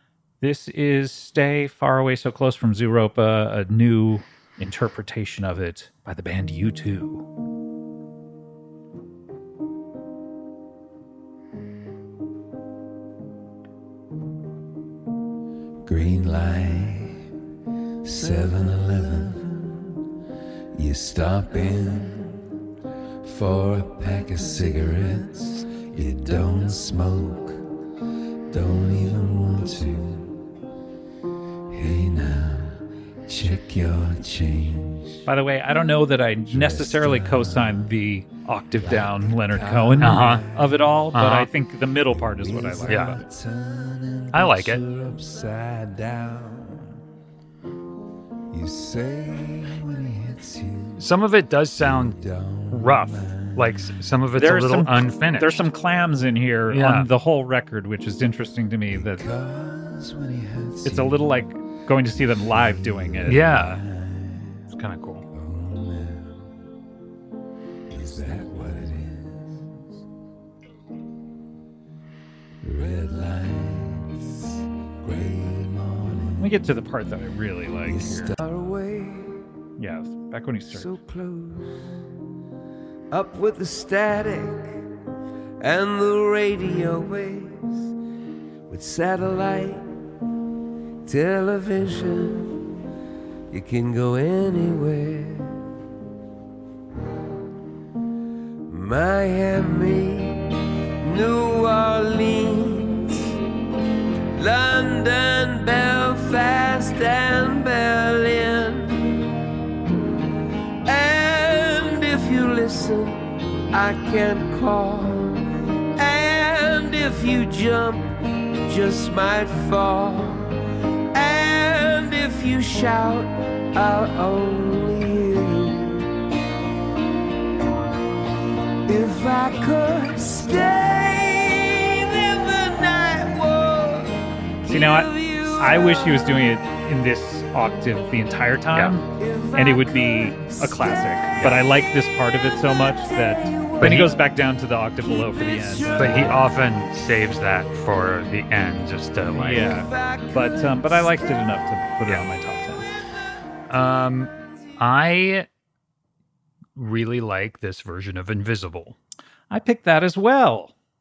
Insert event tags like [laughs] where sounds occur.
This is Stay Far Away So Close from Zeropa, a new interpretation of it by the band U2. Green light, 7 Eleven. You stop in for a pack of cigarettes. You don't smoke, don't even want to. Hey now, Check your change. By the way, I don't know that I necessarily co-signed the octave down Leonard Cohen Uh-huh. [laughs] of it all, but Uh-huh. I think the middle part is what I like. Yeah. about it. Turning I like it. picture Upside down. You say when he hits you Some of it does sound down. rough. Like s- some of it's a There's little some- unfinished. There's some clams in here Yeah. on the whole record, which is interesting to me. That Cause when he hits it's a little like going to see them live doing it. yeah. It's kind of cool. you, is that what it is? Red lights, gray morning. Let me get to the part that I really like here. Far away, Yeah, it's back when he started. so close. Up with the static and the radio waves with satellite television. You can go anywhere. Miami, New Orleans, London, Belfast, and Berlin. And if you listen, I can call. And if you jump, you just might fall. And if you shout, I'll only hear you. If I could stay in the night war. See, now I, I wish he was doing it in this octave the entire time, and it would be a classic. But I like this part of it so much that But then he he- goes back down to the octave below for the end. But he often saves that for the end just to like Yeah. But um, but I liked it enough to put it on my top ten. Um, I really like this version of Invisible. I picked that as well.